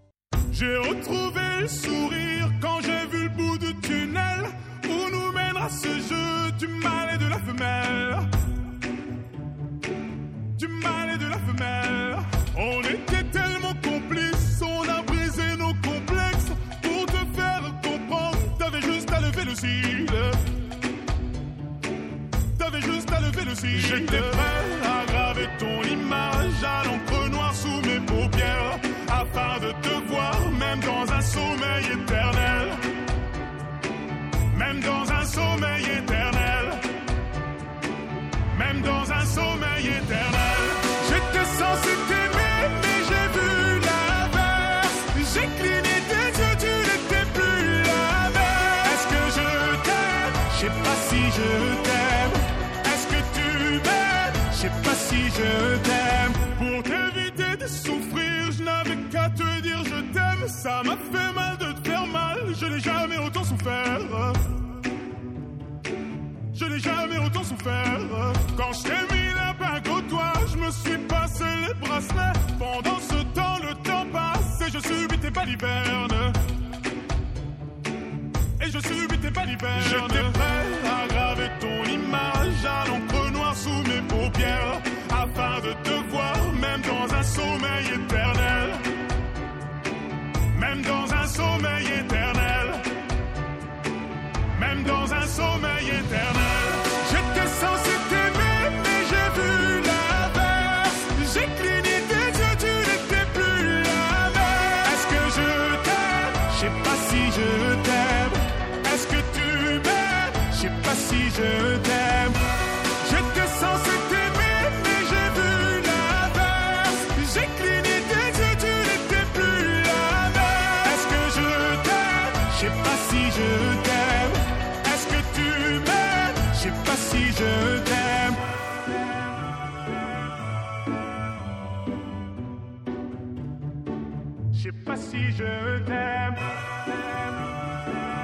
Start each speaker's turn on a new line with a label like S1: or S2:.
S1: J'ai retrouvé le sourire quand j'ai vu le bout du tunnel où nous mènera ce jeu du mâle et de la femelle. Du mâle et de la femelle. On était tellement complices, on a brisé nos complexes pour te faire comprendre. T'avais juste à lever le cil. T'avais juste à lever le cil. J'étais prêt à graver ton image à l'encre noire sous mes paupières afin de te voir même dans un sommeil éternel. Même dans un sommeil éternel. Même dans un sommeil éternel. J'étais censé t'aimer, mais j'ai vu l'inverse. J'ai cligné tes yeux, tu n'étais plus la même. Est-ce que je t'aime Je sais pas si je t'aime. Est-ce que tu m'aimes Je sais pas si je t'aime. Pour t'éviter de souffrir, je n'avais qu'à te dire je t'aime. Ça m'a fait mal de te faire mal. Je n'ai jamais autant souffert. Je n'ai jamais autant souffert. Quand je t'ai mis la bague au doigt, je me suis passé les bracelets. Pendant ce temps, le temps passe et je subis tes balivernes. Et je subis tes balivernes. J'étais prêt à graver ton image à l'encre noire sous mes paupières. Afin de te voir, même dans un sommeil éternel. Même dans un sommeil éternel même dans un sommeil éternel. J'étais censé t'aimer, mais j'ai vu l'inverse. J'ai cligné tes yeux, tu n'étais plus la même. Est-ce que je t'aime Je sais pas si je t'aime. Est-ce que tu m'aimes Je sais pas si je t'aime. J'étais censé t'aimer, mais j'ai vu l'inverse. J'ai cligné tes yeux, tu n'étais plus la même. Est-ce que je t'aime Je sais pas si je t'aime. Est-ce que tu m'aimes Je sais pas si je t'aime. Je sais pas si je t'aime.